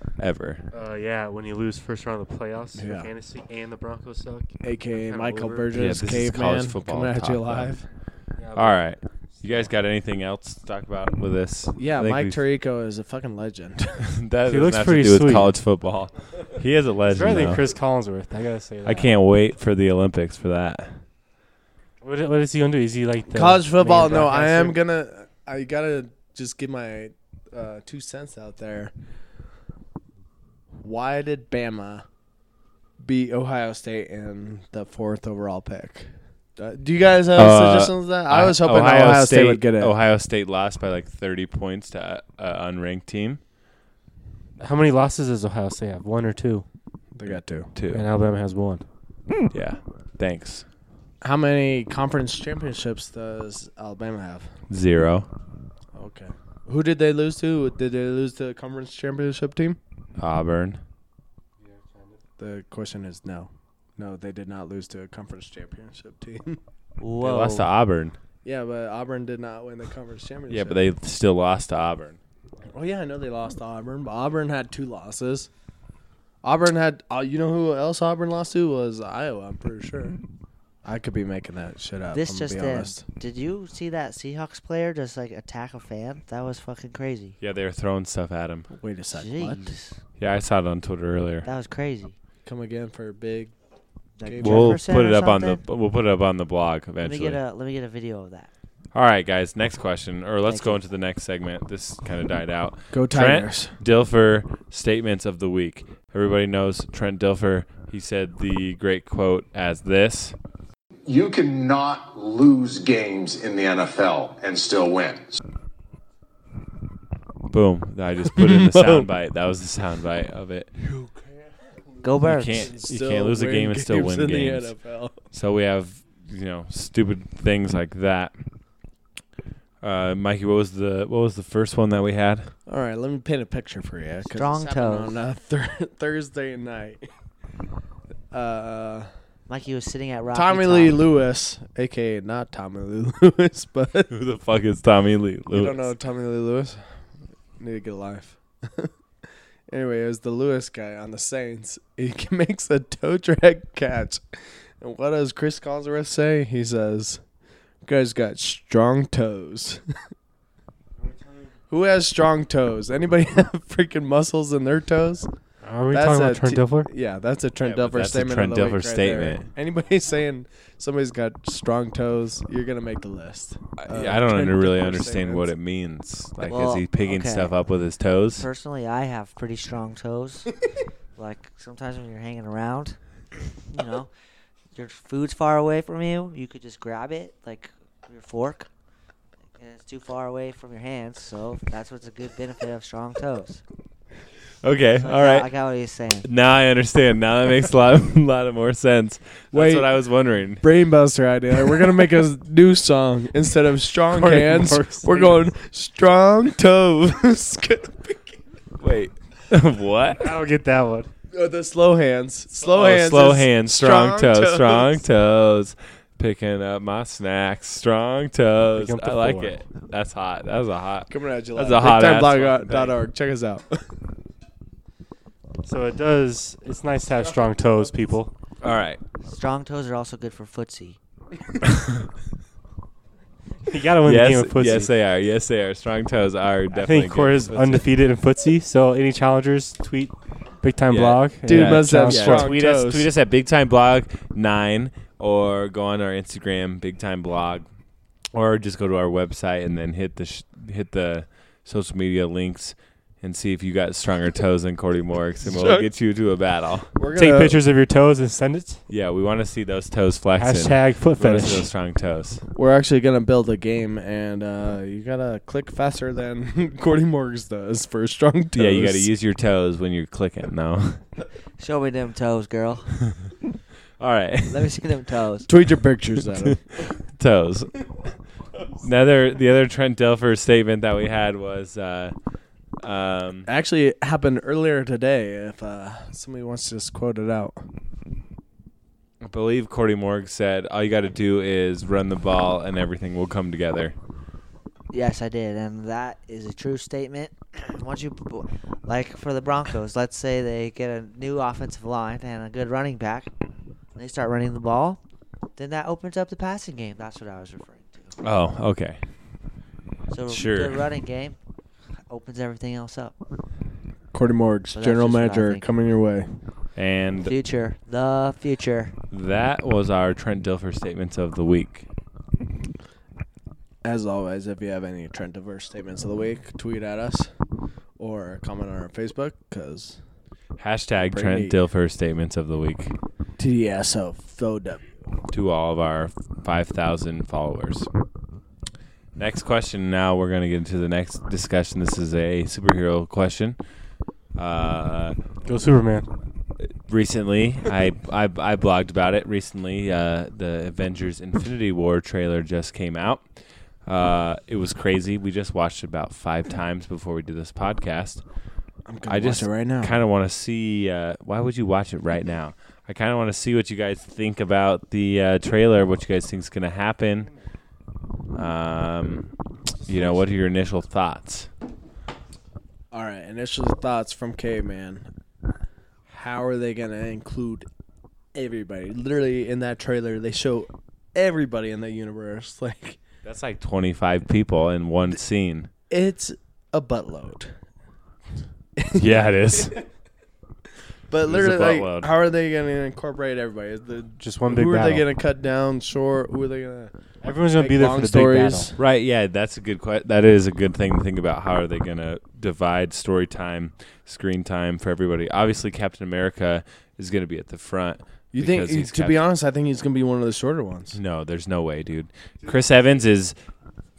ever. Uh, yeah, when you lose first round of the playoffs, Yeah. fantasy and the Broncos suck. AKA Kinda Michael over. Burgess, Yeah, this is college caveman, football coming at talk, you though. live. Yeah, All right. You guys got anything else to talk about with this? Yeah, I think Mike we've- Tirico is a fucking legend. that He doesn't looks have pretty to do with sweet. college football. He is a It's legend. better than though. Chris Collinsworth. I gotta say that. I can't wait for the Olympics for that. What, what is he gonna do? Is he like the College football, main no, I am broadcaster? gonna. I gotta just give my uh, two cents out there. Why did Bama beat Ohio State in the fourth overall pick? Uh, do you guys have Uh, suggestions on that? I was hoping Ohio, State, would get it. Ohio State lost by like 30 points to an uh, unranked team. How many losses does Ohio State have? One or two? They got two. And Two. Alabama has one. Yeah. Thanks. How many conference championships does Alabama have? Zero. Okay. Who did they lose to? Did they lose to the conference championship team? Auburn. The question is no. No, they did not lose to a conference championship team. Whoa. They lost to Auburn. Yeah, but Auburn did not win the conference championship. Yeah, but they still lost to Auburn. Oh yeah, I know they lost to Auburn, but Auburn had two losses. Auburn had. Uh, you know who else Auburn lost to was Iowa. I'm pretty sure. I could be making that shit up. this I'm just gonna be in. honest. Did you see that Seahawks player just like attack a fan? That was fucking crazy. Yeah, they were throwing stuff at him. Wait a sec. What? Jeez. Yeah, I saw it on Twitter earlier. That was crazy. Come again for a big. Like We'll We'll Jefferson put or it up on the something? we'll put it up on the blog Let me eventually. get a let me get a video of that. All right, guys. Next question, or let's Thank go you. into the next segment. This kind of died out. Go Trent? Tigers. Dilfer statements of the week. Everybody knows Trent Dilfer. He said the great quote as this. You cannot lose games in the NFL and still win. Boom. I just put in the soundbite. That was the soundbite of it. Go You Birds. can't you can't lose a game and still win games. So we have you know stupid things like that. Uh, Mikey, what was the what was the first one that we had? All right, let me paint a picture for you. 'cause Strong uh, this happened toes. on uh, thur- Thursday night. Uh, Mikey was sitting at Rocky Tommy Top. Lee Lewis, aka not Tommy Lee Lewis, but Who the fuck is Tommy Lee Lewis? you don't know Tommy Lee Lewis. Need to get a life. anyway, it was the Lewis guy on the Saints. He makes a toe drag catch, and what does Chris Collinsworth say? He says, "Guys got strong toes." Who has strong toes? Anybody have freaking muscles in their toes? Are we That's talking about a Trent t- Dilfer? Yeah, that's a Trent Yeah, but Dilfer that's a statement. Trent of the week Dilfer right there. statement. Anybody saying somebody's got strong toes, you're gonna make the list. Uh, I don't Trent under, really Dilfer understand what it statements. means. Like, Well, is he picking okay. stuff up with his toes? Personally, I have pretty strong toes. like sometimes when you're hanging around, you know, your food's far away from you, you could just grab it like your fork. And it's too far away from your hands, so that's what's a good benefit of strong toes. Okay, So I all got- right. I got what he's saying. Now I understand. Now that makes a lot, a lot of more sense. That's Wait. what I was wondering. Brainbuster idea. We're gonna make a new song instead of strong Corey hands. Morris. We're going strong toes. Gonna be- Wait, what? I don't get that one. Oh, the slow hands. Slow Oh, hands. slow is hands, strong, toes, strong toes. Picking up my snacks, strong toes. Picking up I the like four. it. That's hot. That was a hot. Coming at you. That's live. a hot ass BigTimeBlog fucking dot thing. org. Check us out. So it does. It's nice to have strong toes, people. All right. Strong toes are also good for footsie. You gotta win the game Yes, of footsie. yes, they are. Yes, they are. Strong toes are I definitely. think Corey is good. undefeated in footsie. So any challengers, tweet big time Yeah. blog. Dude and must have challenge Yeah, strong Corey. tweet us. toes. Tweet us at Big Time Blog Nine, or go on our Instagram, Big Time Blog, or just go to our website and then hit the sh- hit the social media links and see if you got stronger toes than Cordy Morix, and we'll Strong- get you to a battle. We're Take gonna- pictures of your toes and send it. Yeah, we want to see those toes flexing. Hashtag foot We wanna see those fetish. strong toes. We're actually gonna build a game, and uh, you gotta click faster than Cordy Morgs does for strong toes. Yeah, you got to use your toes when you're clicking. No. Show me them toes, girl. All right, Let me see them toes. tweet your pictures at him. toes. Another the other Trent Dilfer statement that we had was. Uh, um, Actually, it happened earlier today. If uh, somebody wants to just quote it out, I believe Cordy Morg said, "All you got to do is run the ball, and everything will come together." Yes, I did, and that is a true statement. Once you, like for the Broncos, let's say they get a new offensive line and a good running back, and they start running the ball, then that opens up the passing game. That's what I was referring to. Oh, okay. So Sure. the running game opens everything else up. Cordy Morgs, Well, that's general just what I manager, think. coming your way. And Future, the future. that was our Trent Dilfer statements of the week. As always, if you have any Trent diverse statements of the week, tweet at us or comment on our Facebook because Hashtag Pretty Trent neat. Dilfer statements of the week TDSO FOW. to all of our five thousand followers. Next question. Now we're gonna get into the next discussion. This is a superhero question. Uh, Go Superman. recently I, I i blogged about it recently uh the avengers infinity war trailer just came out uh it was crazy we just watched it about five times before we did this podcast I'm gonna i watch just it right now. kind of want to see uh why would you watch it right now i kind of want to see what you guys think about the uh trailer what you guys think's gonna happen um you know what are your initial thoughts All right, initial thoughts from Caveman. How are they going to include everybody? Literally, in that trailer, they show everybody in the universe. Like, that's like 25 people in one scene it's a buttload. yeah it is But a literally, like, buttload. how are they going to incorporate everybody? Is the- Just one big who are they battle. going to cut down short? Who are they going to Everyone's gonna be there for the big battle. Right, yeah, that's a good question. That is a good thing to think about. How are they going to divide story time, screen time for everybody? Obviously, Captain America is going to be at the front. You because think? he's To be Cap- honest, I think he's going to be one of the shorter ones. No, there's no way, dude. Chris Evans is